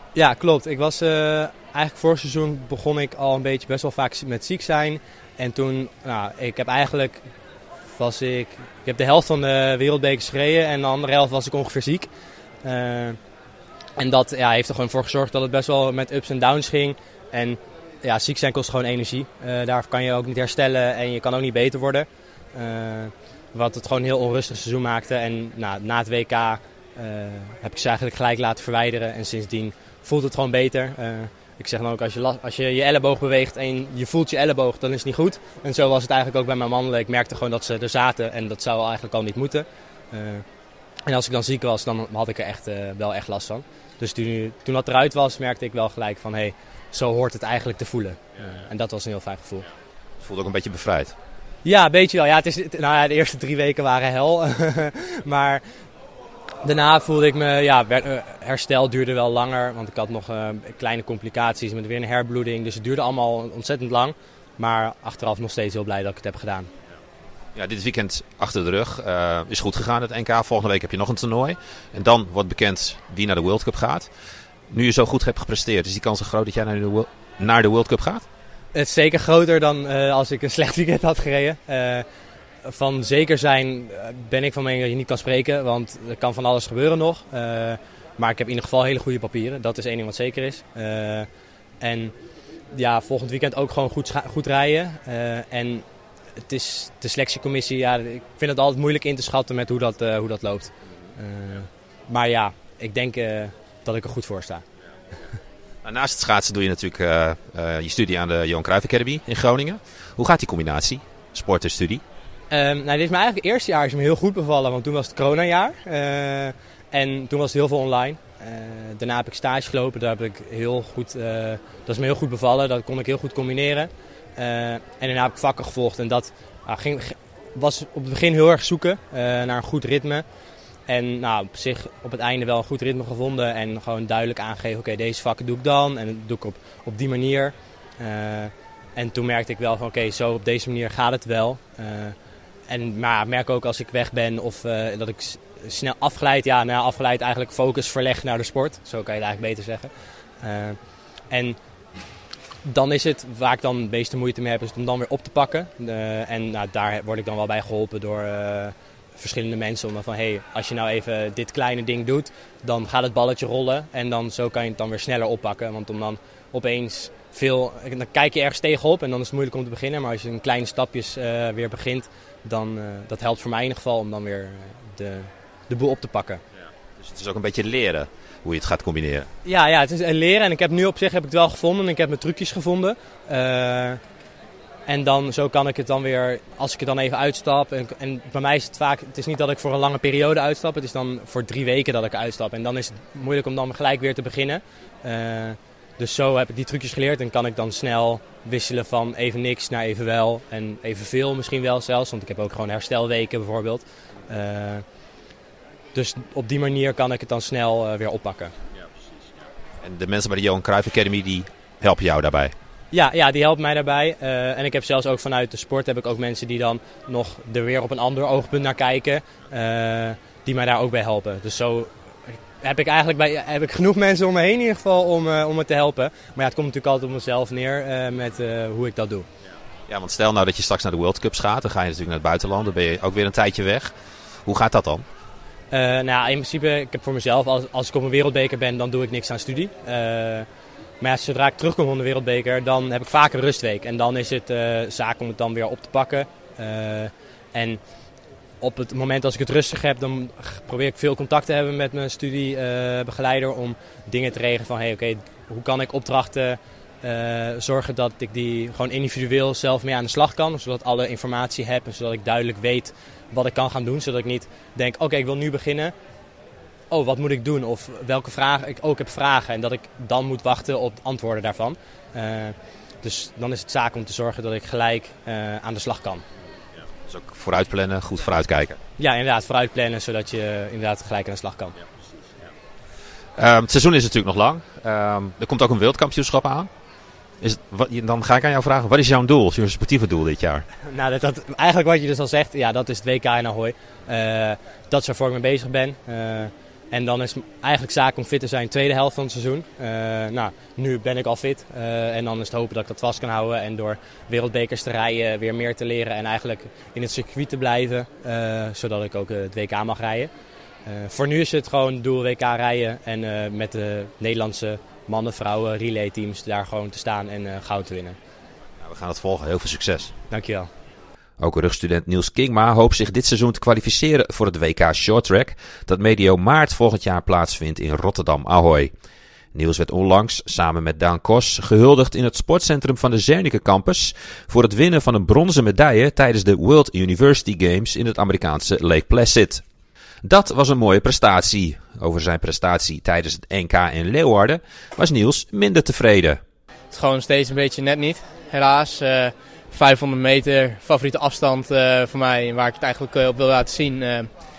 Ja, klopt. Ik was eigenlijk vorig seizoen begon ik al een beetje best wel vaak met ziek zijn. En toen, nou, ik heb eigenlijk was ik, ik heb de helft van de wereldbekers gereden en de andere helft was ik ongeveer ziek. Uh, en dat ja, heeft er gewoon voor gezorgd dat het best wel met ups en downs ging. En ja, ziek zijn kost gewoon energie. Uh, daar kan je ook niet herstellen en je kan ook niet beter worden. Uh, wat het gewoon een heel onrustig seizoen maakte. En nou, na het WK uh, heb ik ze eigenlijk gelijk laten verwijderen. En sindsdien voelt het gewoon beter. ik zeg dan ook, als je, als je je elleboog beweegt en je voelt je elleboog, dan is het niet goed. En zo was het eigenlijk ook bij mijn mannen. Ik merkte gewoon dat ze er zaten en dat zou eigenlijk al niet moeten. En als ik dan ziek was, dan had ik er echt, wel echt last van. Dus toen, toen dat eruit was, merkte ik wel gelijk van... Hey, zo hoort het eigenlijk te voelen. en dat was een heel fijn gevoel. Het voelde ook een beetje bevrijd. Ja, een beetje wel. Ja, het is, nou ja, de eerste drie weken waren hel. maar daarna voelde ik me, ja, herstel duurde wel langer. Want ik had nog kleine complicaties met weer een herbloeding. Dus het duurde allemaal ontzettend lang. Maar achteraf nog steeds heel blij dat ik het heb gedaan. Ja, dit weekend achter de rug uh, is goed gegaan het NK. Volgende week heb je nog een toernooi. En dan wordt bekend wie naar de World Cup gaat. Nu je zo goed hebt gepresteerd, is die kans groot dat jij naar de, naar de World Cup gaat? Het is zeker groter dan uh, als ik een slecht weekend had gereden. Uh, van zeker zijn ben ik van mening dat je niet kan spreken, want er kan van alles gebeuren nog. maar ik heb in ieder geval hele goede papieren, dat is één ding wat zeker is. en ja, volgend weekend ook gewoon goed, goed rijden. en het is de selectiecommissie, ja, ik vind het altijd moeilijk in te schatten met hoe dat, uh, hoe dat loopt. Uh, maar ja, ik denk uh, dat ik er goed voor sta. Nou, naast het schaatsen doe je natuurlijk je studie aan de Johan Cruijff Academy in Groningen. Hoe gaat die combinatie, sport en studie? Um, nou, dit is mijn eigenlijk eerste jaar is me heel goed bevallen, want toen was het coronajaar. en toen was het heel veel online. daarna heb ik stage gelopen, daar heb ik heel goed, dat is me heel goed bevallen. Dat kon ik heel goed combineren. Eh, en daarna heb ik vakken gevolgd. En dat ah, ging, was op het begin heel erg zoeken eh, naar een goed ritme. En nou, op zich op het einde wel een goed ritme gevonden. En gewoon duidelijk aangegeven, oké, deze vakken doe ik dan. En dat doe ik op, op die manier. Uh, en toen merkte ik wel van, oké, zo op deze manier gaat het wel. Uh, en maar merk ook als ik weg ben of dat ik snel afgeleid, ja, nou afgeleid eigenlijk focus verleg naar de sport. Zo kan je het eigenlijk beter zeggen. en dan is het waar ik dan de meeste moeite mee heb, is om dan weer op te pakken. Uh, en nou, daar word ik dan wel bij geholpen door uh, verschillende mensen. Om van, hey, als je nou even dit kleine ding doet, dan gaat het balletje rollen. En dan zo kan je het dan weer sneller oppakken. Want om dan opeens veel, dan kijk je ergens tegenop en dan is het moeilijk om te beginnen. Maar als je in kleine stapjes uh, weer begint, dan dat helpt voor mij in ieder geval om dan weer de, de boel op te pakken. Dus het is ook een beetje leren hoe je het gaat combineren. Ja, ja het is leren. En ik heb nu op zich heb ik het wel gevonden. Ik heb mijn trucjes gevonden. Uh, en dan zo kan ik het dan weer, als ik het dan even uitstap. En, en, bij mij is het vaak, het is niet dat ik voor een lange periode uitstap. Het is dan voor drie weken dat ik uitstap. En dan is het moeilijk om dan gelijk weer te beginnen. Uh, dus zo heb ik die trucjes geleerd en kan ik dan snel wisselen van even niks naar even wel. En even veel misschien wel zelfs, want ik heb ook gewoon herstelweken bijvoorbeeld. Uh, dus op die manier kan ik het dan snel uh, weer oppakken. Ja, precies. Ja. En de mensen bij de Johan Cruijff Academy die helpen jou daarbij? Ja, ja, die helpen mij daarbij. Uh, en ik heb zelfs ook vanuit de sport heb ik ook mensen die dan nog er weer op een ander oogpunt naar kijken. Uh, die mij daar ook bij helpen. Dus zo heb ik eigenlijk bij, heb ik genoeg mensen om me heen in ieder geval om, om me te helpen. Maar ja, het komt natuurlijk altijd op mezelf neer met hoe ik dat doe. Ja, want stel nou dat je straks naar de World Cups gaat. Dan ga je natuurlijk naar het buitenland. Dan ben je ook weer een tijdje weg. Hoe gaat dat dan? Uh, nou, in principe, ik heb voor mezelf, als, als ik op een wereldbeker ben, dan doe ik niks aan studie. Uh, maar ja, zodra ik terugkom van de wereldbeker, dan heb ik vaak een rustweek. En dan is het uh, zaak om het dan weer op te pakken. en op het moment als ik het rustig heb, dan probeer ik veel contact te hebben met mijn studiebegeleider om dingen te regelen van, hey, oké, hoe kan ik opdrachten zorgen dat ik die gewoon individueel zelf mee aan de slag kan. Zodat ik alle informatie heb en zodat ik duidelijk weet wat ik kan gaan doen. Zodat ik niet denk, oké, ik wil nu beginnen. Oh, wat moet ik doen? Of welke vragen ik ook heb vragen. En dat ik dan moet wachten op antwoorden daarvan. Uh, dus dan is het zaak om te zorgen dat ik gelijk uh, aan de slag kan. Ja, dus ook vooruitplannen, goed vooruitkijken. Ja, inderdaad, vooruitplannen zodat je inderdaad gelijk aan de slag kan. Ja, precies, ja. Um, het seizoen is natuurlijk nog lang. Um, er komt ook een wereldkampioenschap aan. Is wat, dan ga ik aan jou vragen, wat is jouw doel, je sportieve doel dit jaar? Nou, dat, eigenlijk wat je dus al zegt, ja, dat is het WK in Ahoy. Uh, dat is waarvoor ik mee bezig ben. Uh, en dan is het eigenlijk zaak om fit te zijn tweede helft van het seizoen. Uh, nou, nu ben ik al fit. en dan is het hopen dat ik dat vast kan houden. En door wereldbekers te rijden weer meer te leren. En eigenlijk in het circuit te blijven. zodat ik ook het WK mag rijden. voor nu is het gewoon doel WK rijden. En met de Nederlandse mannen, vrouwen, relay teams daar gewoon te staan en uh, goud te winnen. Nou, we gaan het volgen. Heel veel succes. Dankjewel. Ook rugstudent Niels Kingma hoopt zich dit seizoen te kwalificeren voor het WK Short Track dat medio maart volgend jaar plaatsvindt in Rotterdam Ahoy. Niels werd onlangs samen met Daan Kos gehuldigd in het sportcentrum van de Zernike campus voor het winnen van een bronzen medaille tijdens de World University Games in het Amerikaanse Lake Placid. Dat was een mooie prestatie. Over zijn prestatie tijdens het NK in Leeuwarden was Niels minder tevreden. Het is gewoon steeds een beetje net niet, helaas. Uh, 500 meter, favoriete afstand uh, voor mij, waar ik het eigenlijk uh, op wil laten zien.